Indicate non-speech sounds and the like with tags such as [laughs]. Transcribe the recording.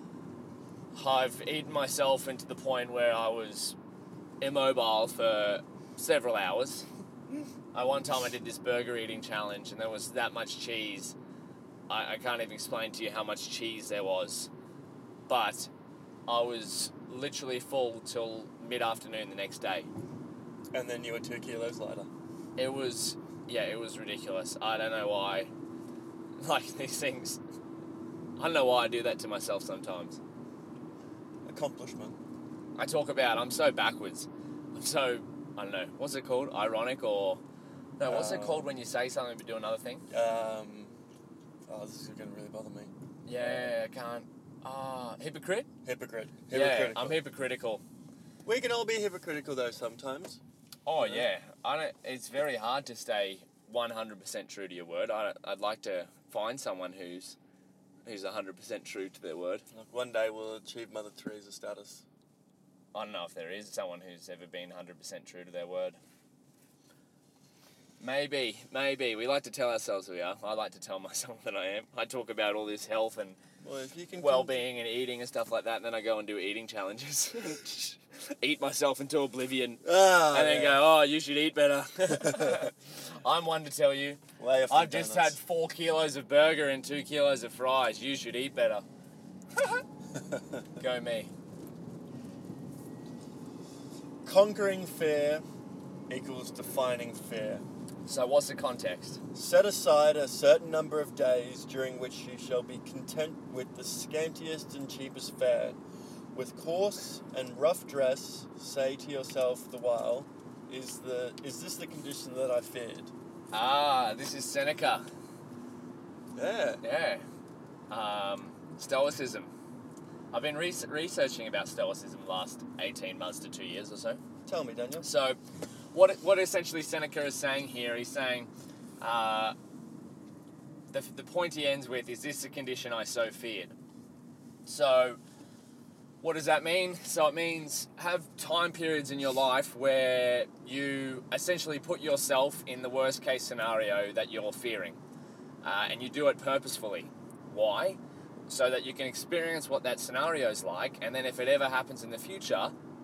I've eaten myself into the point where I was immobile for several hours. [laughs] I one time I did this burger eating challenge and there was that much cheese. I, I can't even explain to you how much cheese there was. But I was literally full till mid afternoon the next day. And then you were two kilos lighter. It was, yeah, it was ridiculous. I don't know why. [laughs] Like these things, I don't know why I do that to myself sometimes. Accomplishment. I talk about I'm so backwards. I'm so I don't know what's it called, ironic or no? What's it Uh, called when you say something but do another thing? Um, oh, this is going to really bother me. Yeah, I can't. Ah, hypocrite. Hypocrite. Yeah, I'm hypocritical. We can all be hypocritical though sometimes. Oh Yeah. I don't. It's very hard to stay 100% true to your word. I, I'd like to find someone who's who's 100% true to their word. Like one day we'll achieve Mother Teresa status. I don't know if there is someone who's ever been 100% true to their word. Maybe, maybe. We like to tell ourselves we are. I like to tell [laughs] myself that I am. I talk about all this health and Well, if you can well being and eating and stuff like that, and then I go and do eating challenges. [laughs] eat myself into oblivion. Ah, and then yeah. go, oh, you should eat better. [laughs] I'm one to tell you. I've just had four kilos of burger and two kilos of fries. You should eat better. Go me. Conquering fear equals defining fear. So, what's the context? Set aside a certain number of days during which you shall be content with the scantiest and cheapest fare. With coarse and rough dress, say to yourself the while, is the is this the condition that I feared? Ah, this is Seneca. Yeah. Yeah. Um, Stoicism. I've been re- researching about Stoicism the last 18 months to two years or so. Tell me, Daniel. So, what what essentially Seneca is saying here, he's saying, uh, the, the point he ends with is this the condition I so feared. So, what does that mean? So it means have time periods in your life where you essentially put yourself in the worst case scenario that you're fearing, uh, and you do it purposefully. Why? So that you can experience what that scenario is like, and then if it ever happens in the future,